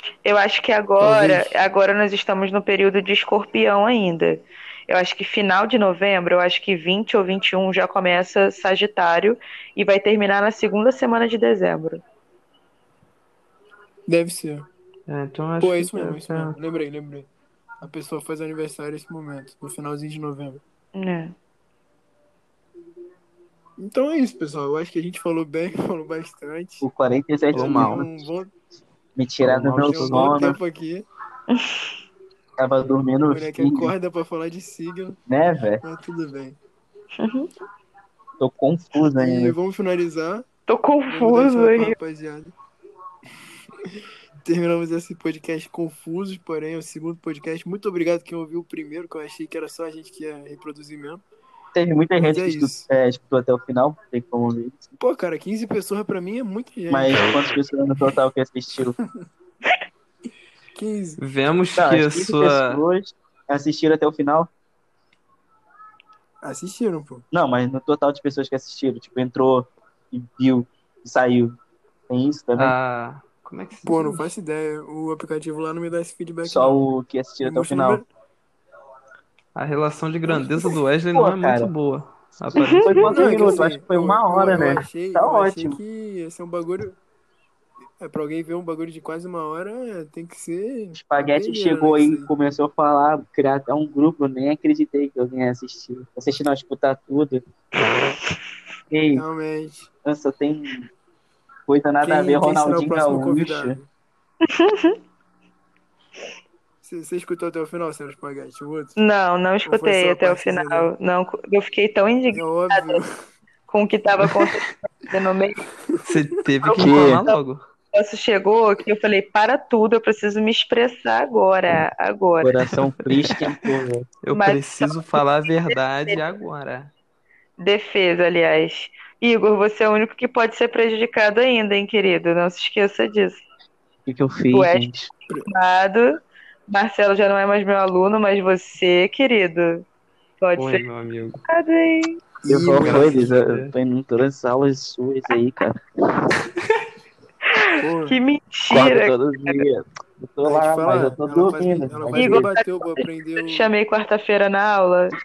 Eu acho que agora, Talvez. agora nós estamos no período de escorpião ainda. Eu acho que final de novembro, eu acho que 20 ou 21 já começa Sagitário e vai terminar na segunda semana de dezembro. Deve ser. É, então eu acho Pô, é isso que mesmo, é isso é. mesmo. Lembrei, lembrei. A pessoa faz aniversário nesse momento, no finalzinho de novembro. É. Então é isso, pessoal. Eu acho que a gente falou bem, falou bastante. Por 47 Ou Eu é mal. tenho um bom- Me tiraram Ou do mal meu né? Tem um bom sono. tempo aqui. Tava O dormindo, moleque filho, acorda pra falar de signo, né, velho? mas tudo bem. Tô confuso E ainda. vamos finalizar. Tô Vamos confuso deixar pra aí. rapaziada. Terminamos esse podcast confuso, porém, é o segundo podcast. Muito obrigado quem ouviu o primeiro, que eu achei que era só a gente que ia reproduzir mesmo. Teve muita Mas gente é que escutou, isso. é, escutou até o final, não tem como ver. Pô, cara, 15 pessoas pra mim é muita gente. Mas quantas pessoas no total que assistiram? 15. Vemos Tá, que a 15 sua. pessoas assistiram até o final. Assistiram, pô. Não, mas no total de pessoas que assistiram, tipo, entrou e viu e saiu. Tem isso também? Ah, como é que se Pô, não diz? faço ideia. O aplicativo lá não me dá esse feedback. Só não. o que assistiu até o Mostra final. número- A relação de grandeza do Wesley Pô, não é cara. muito boa. Aparentemente. Foi quantos Não, é que minutos? assim, Acho que foi eu- uma eu- hora, eu né? Achei, Tá eu achei ótimo. que ia ser um bagulho. É, pra alguém ver um bagulho de quase uma hora, tem que ser. O Espaguete Ele chegou era aí, isso aí. começou a falar, criar até um grupo, eu nem acreditei que alguém ia assistir. Assistir não, escutar tudo. Ei, Realmente. nossa, tem coisa nada a Quem- ver, quem será o Ronaldinho próximo Gaúcho. convidado? Você você escutou até o final, Sérgio Spaghetti? O outro? Não, não Ou foi escutei só a até o partezinha final. Não, eu fiquei tão indignada É óbvio. com o que tava acontecendo no meio. Você teve que Que? falar logo. O negócio chegou que eu falei, para tudo, eu preciso me expressar agora, agora. Coração frio esquentou, velho. Eu Mas- preciso falar a verdade agora. Defesa, aliás. Igor, você é o único que pode ser prejudicado ainda, hein, querido? Não se esqueça disso. O que, que eu fiz, Ué. gente? Obrigado. Marcelo já não é mais meu aluno, mas você, querido, pode Oi, ser meu amigo. educado, hein? Eu Ih, sou meu, coisas, eu tô indo em todas as aulas suas aí, cara. pô. Que Acordo mentira. todo dia. Eu tô Vai te lá, falar, mas eu tô ela quase- dormindo. Ela Mas quase Igor, me bateu pra aprender Eu o. te chamei quarta-feira na aula.